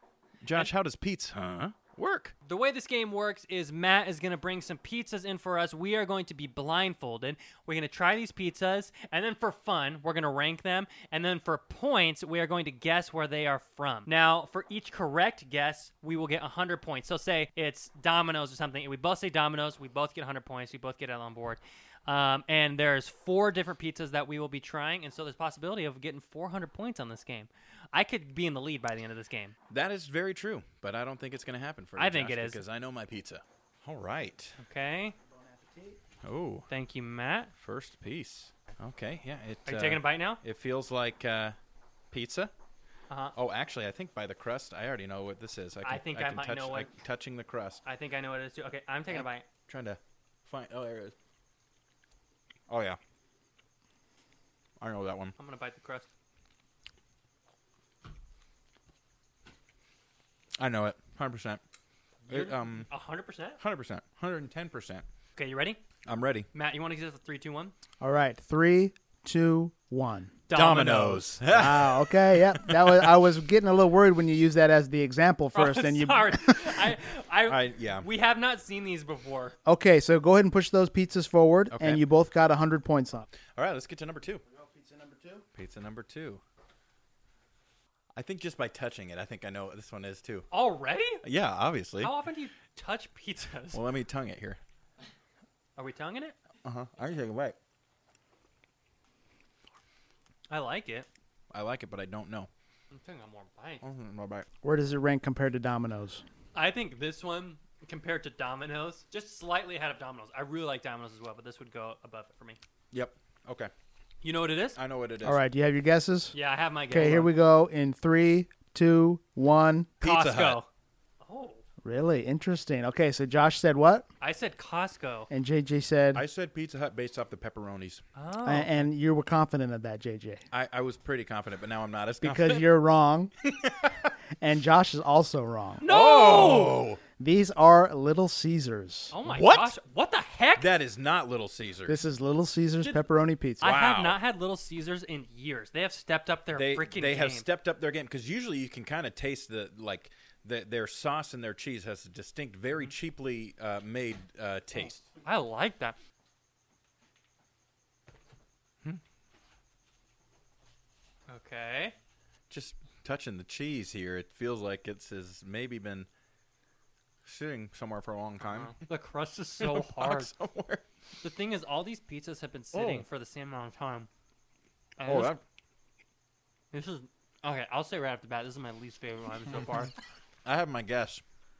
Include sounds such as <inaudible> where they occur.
Josh, how does Pete's, huh? Work. The way this game works is Matt is going to bring some pizzas in for us. We are going to be blindfolded. We're going to try these pizzas, and then for fun, we're going to rank them. And then for points, we are going to guess where they are from. Now, for each correct guess, we will get 100 points. So, say it's Domino's or something, and we both say Domino's, we both get 100 points, we both get it on board. Um, and there's four different pizzas that we will be trying, and so there's possibility of getting 400 points on this game. I could be in the lead by the end of this game. That is very true, but I don't think it's gonna happen for you. I think Josh, it is. because I know my pizza. All right. Okay, Oh, thank you, Matt. first piece. Okay, yeah. It, Are you uh, taking a bite now? It feels like uh, pizza. Uh-huh. Oh, actually, I think by the crust, I already know what this is. I, can, think I, I can might touch, know what- I- touching the crust. I think I know what it is too. Okay, I'm taking a bite. trying to find. Oh, there it is. Oh yeah. I know that one. I'm gonna bite the crust. I know it. Hundred percent. It, um, hundred percent. hundred percent. Hundred and ten percent. Okay, you ready, I'm ready. Matt? You want to give us a three, two, one? All right, three, two, one. Dominoes. Wow. Okay. Yep. That was. I was getting a little worried when you used that as the <laughs> example first, and you. Oh, Sorry. I, <laughs> I, <laughs> I- yeah. We have not seen these before. Okay, so go ahead and push those pizzas forward, Okay. and you both got hundred points up. All right, let's get to number two. Pizza number two. I think just by touching it, I think I know what this one is too. Already? Yeah, obviously. How often do you touch pizzas? Well, let me tongue it here. Are we tonguing it? Uh huh. I can take a bite. I like it. I like it, but I don't know. I'm thinking I'm more bite. Mm-hmm, Where does it rank compared to Domino's? I think this one compared to Domino's, just slightly ahead of Domino's. I really like Domino's as well, but this would go above it for me. Yep. Okay. You know what it is? I know what it is. All right. Do you have your guesses? Yeah, I have my guess. Okay. Here we go. In three, two, one. Pizza Costco. Hut. Oh, Really interesting. Okay. So Josh said what? I said Costco. And JJ said. I said Pizza Hut based off the pepperonis. Oh, a- and you were confident of that, JJ, I, I was pretty confident, but now I'm not as because <laughs> confident. you're wrong. and Josh is also wrong. no! Oh, These are Little Caesars. Oh my What? gosh! What the heck? that is not Little Caesar. This is Little Caesars Did- pepperoni pizza. I Wow. have not had Little Caesars in years. They have stepped up their they freaking they game. have stepped up their game because usually you can kind of taste the like the, their sauce and their cheese has a distinct, very Mm-hmm. cheaply uh, made uh, taste. Oh. I like that. Hmm. Okay. Just touching the cheese here, it feels like it's has maybe been sitting somewhere for a long time. The crust is <laughs> so Uh-huh. Locked hard. somewhere. The thing is, all these pizzas have been sitting Oh. for the same amount of time. And Oh, this, that, this is okay. I'll say right off the bat, this is my least favorite one so <laughs> far. I have my guess.